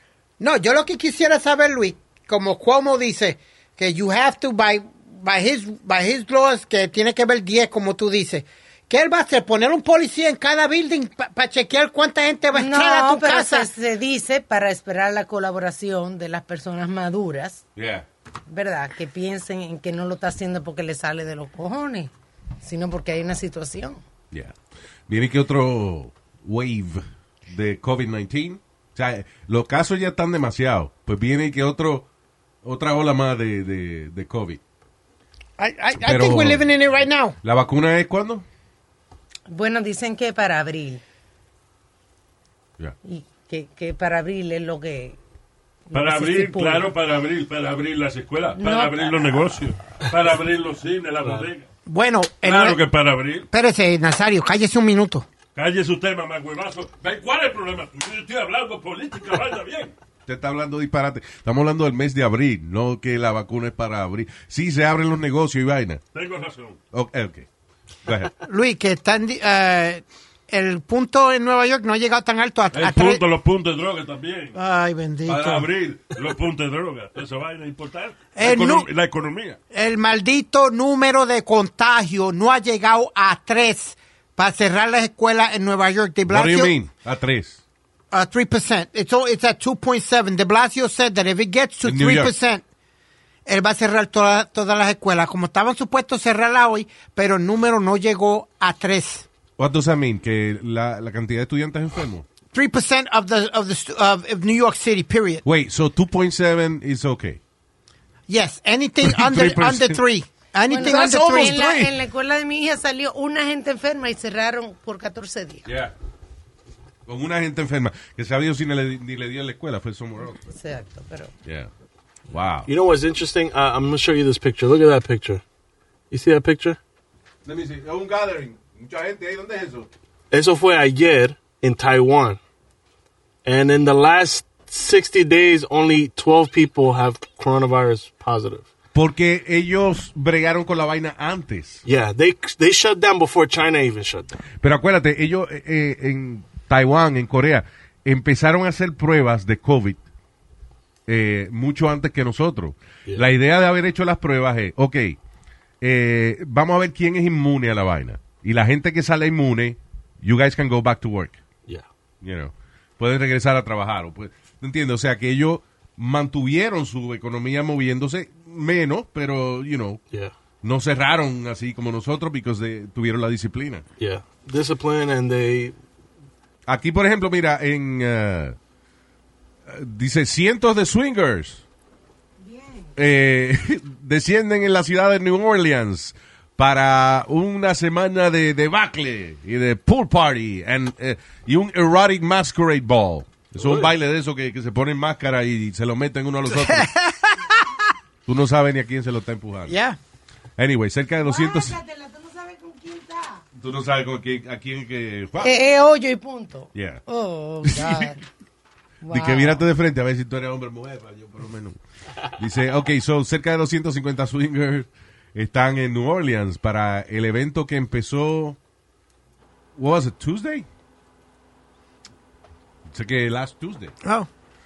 no, yo lo que quisiera saber, Luis, como Cuomo dice, que you have to, by, by, his, by his laws, que tiene que ver 10, como tú dices. ¿Qué él va a hacer? ¿Poner un policía en cada building para chequear cuánta gente va a entrar a No, tu pero pues, casa? se, se dice para esperar la colaboración de las personas maduras, Yeah. ¿verdad? Que piensen en que no lo está haciendo porque le sale de los cojones, sino porque hay una situación. Yeah. Viene que otro wave de COVID-19. O sea, los casos ya están demasiados. Pues viene que otro otra ola más de, de, de COVID. I, I- I Pero- think we're living in it right now. ¿La vacuna es cuándo? Bueno, dicen que para abril, Ya. y que, que para abril es lo que... lo Para que se abrir, estipula. claro, para abrir, para abrir las escuelas, para ah, No, abrir los negocios, para abrir los cines, la bodega. Bueno, el Claro nue- que para abrir. espérese, Nazario, cállese un minuto. Cállese usted, mamá huevazo. Ve, ¿Cuál es el problema tuyo? Yo estoy hablando política, vaya bien. Usted está hablando disparate. Estamos hablando del mes de abril, no que la vacuna es para abril. Sí, se abren los negocios y vaina. Tengo razón. Ok, ok. Go ahead. Luis, que están, di- eh, el punto en Nueva York no ha llegado tan alto. A, El a tres- punto, los puntos de droga también. Ay, bendito. Para abrir los puntos de droga. Esa vaina es importante. La, Eh, no. econom- la economía. El maldito número de contagios no ha llegado a tres para cerrar las escuelas en Nueva York. De What do you Blasio- mean? A tres. Uh, 3%. It's, all, it's at 2.7. De Blasio said that if it gets to In New York. 3%, él va a cerrar toda- todas las escuelas. Como estaban supuestos cerrarla hoy, pero el número no llegó a 3. What does that mean? Que la, la cantidad de estudiantes enfermos. 3% of the, of the stu- of, of New York City, period. Wait, so 2.7 is okay. Yes, anything under, 3%. under 3. Anything Bueno, under almost 3. en, la, three. en la escuela de mi hija salió una gente enferma y cerraron por 14 días. Yeah. Con una gente enferma que sabía si ni le, ni le dio en la escuela, fue somewhere else. Exacto, pero... Yeah. Wow. You know what's interesting? Uh, I'm gonna show you this picture. Look at that picture. You see that picture? Let me see. Es un gathering. Mucha gente ahí. ¿Dónde es eso? Eso fue ayer in Taiwan, and in the last 60 days, only 12 people have coronavirus positive. Porque ellos bregaron con la vaina antes. Yeah, they they shut down before China even shut down. Pero acuérdate, ellos eh, eh, en Taiwán, en Corea, empezaron a hacer pruebas de COVID eh, mucho antes que nosotros. Yeah. La idea de haber hecho las pruebas es, ok, eh, vamos a ver quién es inmune a la vaina. Y la gente que sale inmune, you guys can go back to work. Yeah, You know, pueden regresar a trabajar. O puede- ¿te entiendes? O sea, que ellos mantuvieron su economía moviéndose menos, pero, you know, yeah, no cerraron así como nosotros porque tuvieron la disciplina. yeah. Discipline and they Aquí, por ejemplo, mira, en eh, dice cientos de swingers eh, descienden en la ciudad de New Orleans para una semana de debacle y de pool party and, eh, y un erotic masquerade ball. Es un Uy. baile de eso que, que se ponen máscara y se lo meten uno a los otros. Tú no sabes ni a quién se lo está empujando. Yeah. Anyway, cerca de 200... Ah, tú no sabes con quién está. Tú no sabes con quién, a quién que... Eh, eh, hoyo y punto. Yeah. Oh, God. De que Wow. mírate de frente a ver si tú eres hombre o mujer, para yo por lo menos. Dice, ok, son cerca de 250 swingers están en New Orleans para el evento que empezó, what was it, Tuesday? Sé que last Tuesday. Oh.